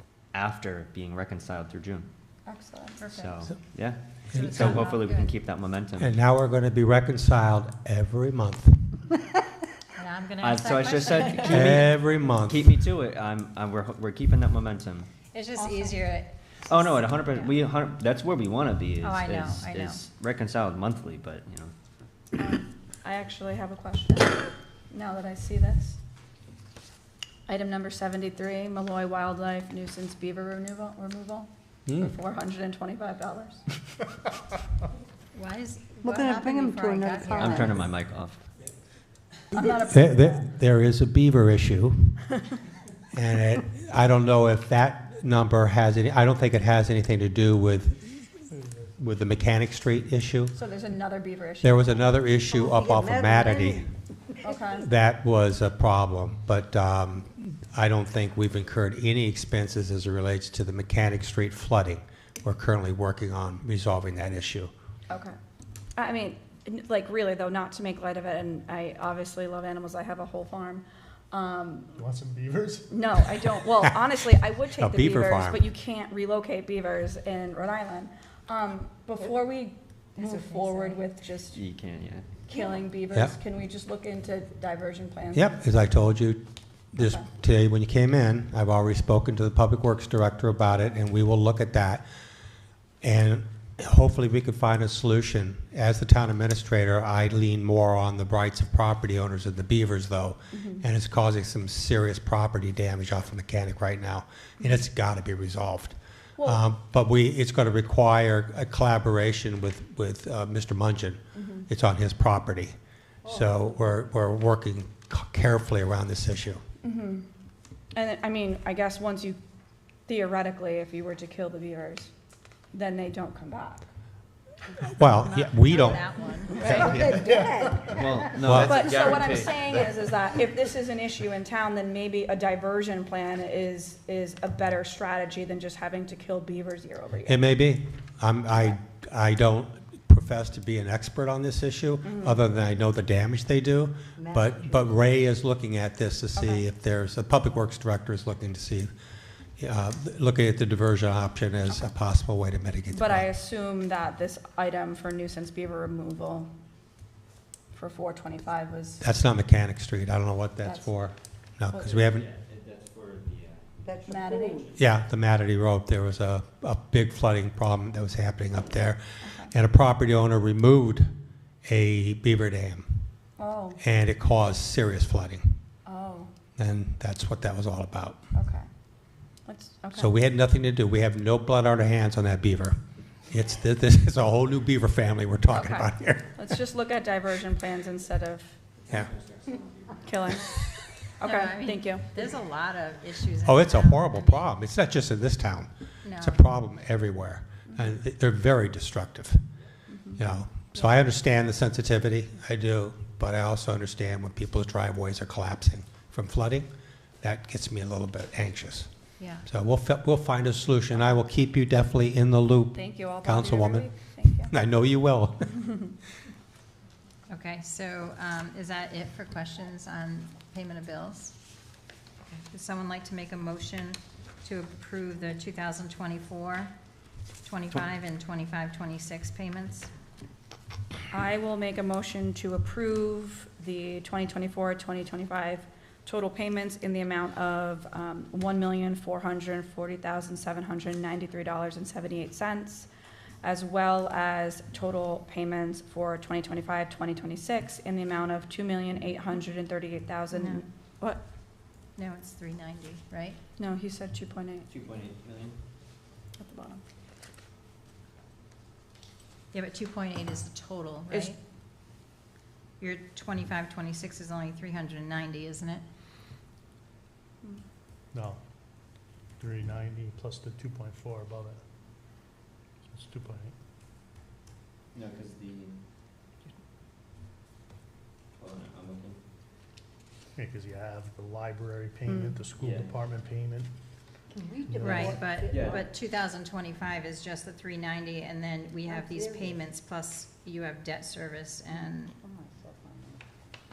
after being reconciled through June. Excellent. So, So- yeah. So it's So not hopefully we can good. keep that momentum. And now we're going to be reconciled every month, And I'm gonna Uh, ask that So I just question. said, keep me, every month. keep me to it. I'm, I'm, we're, we're keeping that momentum. It's just Awesome. easier. Oh, no, at hundred percent, Yeah. we, a hundred, that's where we wanna be is, Oh, I know, is, I know. is reconciled monthly, but, you know. I actually have a question, now that I see this. Item number seventy-three, Malloy Wildlife nuisance beaver removal, removal, Hmm. four hundred and twenty-five dollars. Why is, Well, what then bring happened 'em to before I another got here? I'm Alright. turning my mic off. I'm not There, a, there, there is a beaver issue. And it, I don't know if that number has any, I don't think it has anything to do with, with the Mechanic Street issue. so there's another beaver issue, There was another Oh, issue up off of Matity okay, that was a problem, but, um, I don't think we've incurred any expenses as it relates to the Mechanic Street flooding. We're currently working on resolving that issue. okay. I mean, n- like, really though, not to make light of it, and I obviously love animals, I have a whole farm. Um, You want some beavers? No, I don't. Well, honestly, I would A take the beaver beavers, farm. but you can't relocate beavers in Rhode Island. Um, before we move That's what they forward say. with just You can't, yeah. killing beavers, Yep. can we just look into diversion plans? Yep, as I told you this, Okay. today when you came in, I've already spoken to the Public Works Director about it, and we will look at that. And hopefully, we can find a solution. As the town administrator, I lean more on the rights of property owners than the beavers, though, Mm-hmm. and it's causing some serious property damage off the mechanic right now, and it's Mm-hmm. got to be resolved. Well- Um, But we, it's going to require a collaboration with, with uh, Mr. Mungian. Mm-hmm. It's on his property. Oh. So we're, we're working c- carefully around this issue. And I mean, I guess once you, theoretically, if you were to kill the beavers, then they don't come back. Well, yeah, we Not don't, That one. Right? They're dead. Well, Well- no, But, that's so what I'm guaranteed. saying is, is that if this is an issue in town, then maybe a diversion plan is, is a better strategy than just having to kill beavers year over year. it may be. I'm, I, I don't profess to be an expert on this issue, Mm-hmm. other than I know the damage they do. But, but Ray is looking at this to see Okay. if there's, the Public Works Director is looking to see, uh, looking at the diversion option as a possible way to mitigate the But I problem. assume that this item for nuisance beaver removal for four twenty-five was, That's not Mechanic Street. I don't know what that's That's- for. No, because we haven't, That's the Matity. food. Yeah, the Matity Road, there was a, a big flooding problem that was happening up there. And a property owner removed a beaver dam, oh, and it caused serious flooding. oh, And that's what that was all about. okay. Let's, okay, So we had nothing to do, we have no blood on our hands on that beaver. It's, th- this is a whole new beaver family we're talking Okay. about here. let's just look at diversion plans instead of Yeah. killing. No, Okay, I mean, thank you. There's a lot of issues. in Oh, it's a town. horrible I mean, problem. It's not just in this town. No. It's a problem everywhere, and th- they're very destructive, you know. So I understand the sensitivity, I do, but I also understand when people's driveways are collapsing from flooding, that gets me a little bit anxious. Yeah. So we'll, fi- we'll find a solution, I will keep you definitely in the loop. Thank you all. Councilwoman. Thank you. I know you will. Okay, so um, is that it for questions on payment of bills? Okay. Would someone like to make a motion to approve the 2024, 25, and 25, 26 payments? I will make a motion to approve the 2024, 2025 total payments in the amount of um, $1,440,793.78, as well as total payments for 2025, 2026 in the amount of $2,838,000. No. What? No, it's 390, right? No, he said 2.8 Two point eight million? at the bottom. Yeah, but 2.8 is the total, It's- right? Your 25, 26 is only 390, isn't it? No. Three ninety plus the two point four above it. So It's two point eight. No, cause the. Hold on, I'm looking. Yeah, cause you have the library payment, the school Yeah. department payment. Can we do Right, more? but, Yeah. but 2025 is just the 390, and then we have these payments, plus you have debt service and Oh, my God.